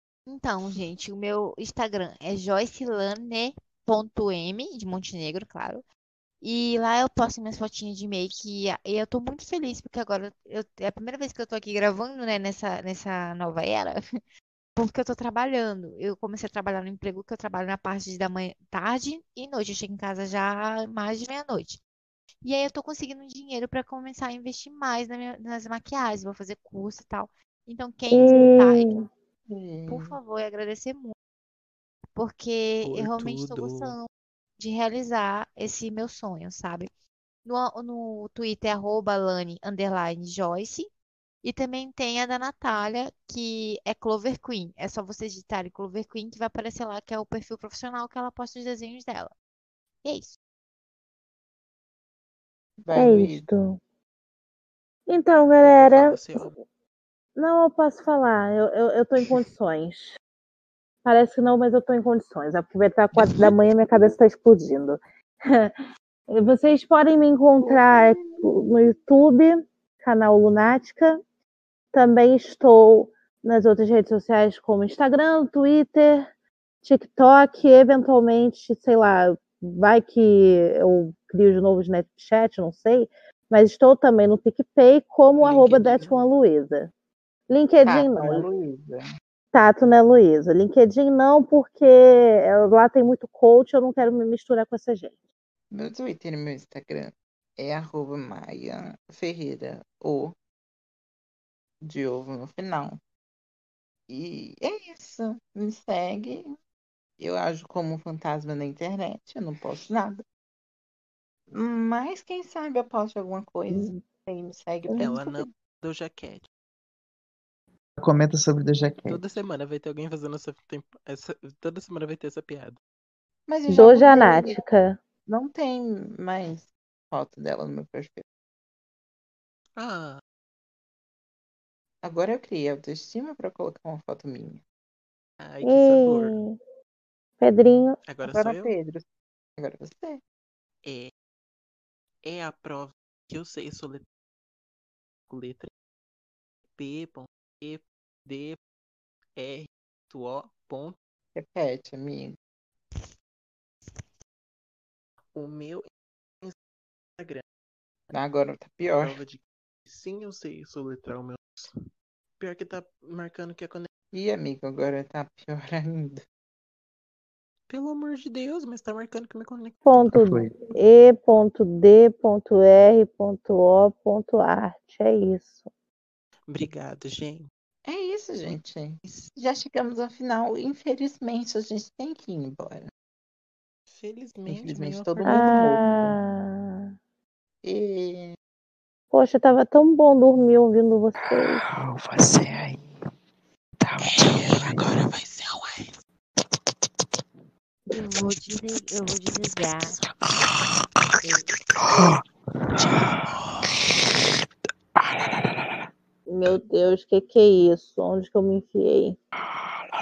Então, gente, o meu Instagram é joycelane.m, de Montenegro, claro. E lá eu posto minhas fotinhas de make. E a- e eu tô muito feliz, porque agora eu, é a primeira vez que eu tô aqui gravando, né, nessa, nessa nova era. Porque eu tô trabalhando. Eu comecei a trabalhar no emprego que eu trabalho na parte da manhã, tarde e noite. Eu chego em casa já mais de meia-noite. E aí eu tô conseguindo dinheiro pra começar a investir mais na minha- nas maquiagens. Vou fazer curso e tal. Então, quem escutar, e E... por favor, e agradecer muito, porque Por eu realmente estou tudo. gostando de realizar esse meu sonho, sabe? No, no Twitter, arroba Lani, underline, Joyce. E também tem a da Natália, que é Clover Queen. É só vocês digitarem Clover Queen que vai aparecer lá, que é o perfil profissional que ela posta os desenhos dela. E é isso. Vai, É Luiz. isto. Então, Fala galera, o seu. não eu posso falar. Eu, eu, eu tô em condições. Parece que não, mas eu tô em condições. Aproveitar quatro da manhã, minha cabeça tá explodindo. Vocês podem me encontrar no YouTube, canal Lunática. Também estou nas outras redes sociais como Instagram, Twitter, TikTok, eventualmente, sei lá, vai que eu crio de novo o Snapchat, não sei. Mas estou também no PicPay como LinkedIn. arroba ThatOneLuiza. LinkedIn É Tato, né, não. Luísa? Tato, né, Luísa? LinkedIn não, porque eh, lá tem muito coach, eu não quero me misturar com essa gente. Meu Twitter e meu Instagram é arroba Maia Ferreira, o de ovo no final. E é isso. Me segue. Eu ajo como um fantasma na internet, eu não posto nada. Mas quem sabe eu posto alguma é. coisa. Quem me segue pra Ela descobrir. não deu jaquete. Comenta sobre The Jacket. Toda semana vai ter alguém fazendo essa, temp- essa- Toda semana vai ter essa piada. Mas eu já Do mudei. Janática. Não tem mais foto dela no meu perfil. Ah, Agora eu criei autoestima pra colocar uma foto minha. é ai, que sabor. Ih, Pedrinho, Agora, Agora, sou eu? Pedro. Agora você. É. É a prova que eu sei soletrar. com Letra P, ponto, E, D, R, ponto, O, ponto. Repete, amigo. O meu Instagram. Agora tá pior. Prova de que sim, eu sei soletrar o meu. Pior que tá marcando que é conexão. Ih, amigo, agora tá pior ainda. Pelo amor de Deus, mas tá marcando que me conecta. ponto Foi. E, ponto D, ponto R, ponto O, ponto arte. É isso. Obrigado, gente. É isso, gente. Já chegamos ao final. Infelizmente, a gente tem que ir embora. Felizmente, Infelizmente, meu todo Tá mundo- apartamento- Ah, E poxa, tava tão bom dormir ouvindo vocês. Não, você aí. Tá um dinheiro agora. Agora vai ser o ar. Eu vou, desli- eu vou desligar. Meu Deus, que que é isso? Onde que eu me enfiei?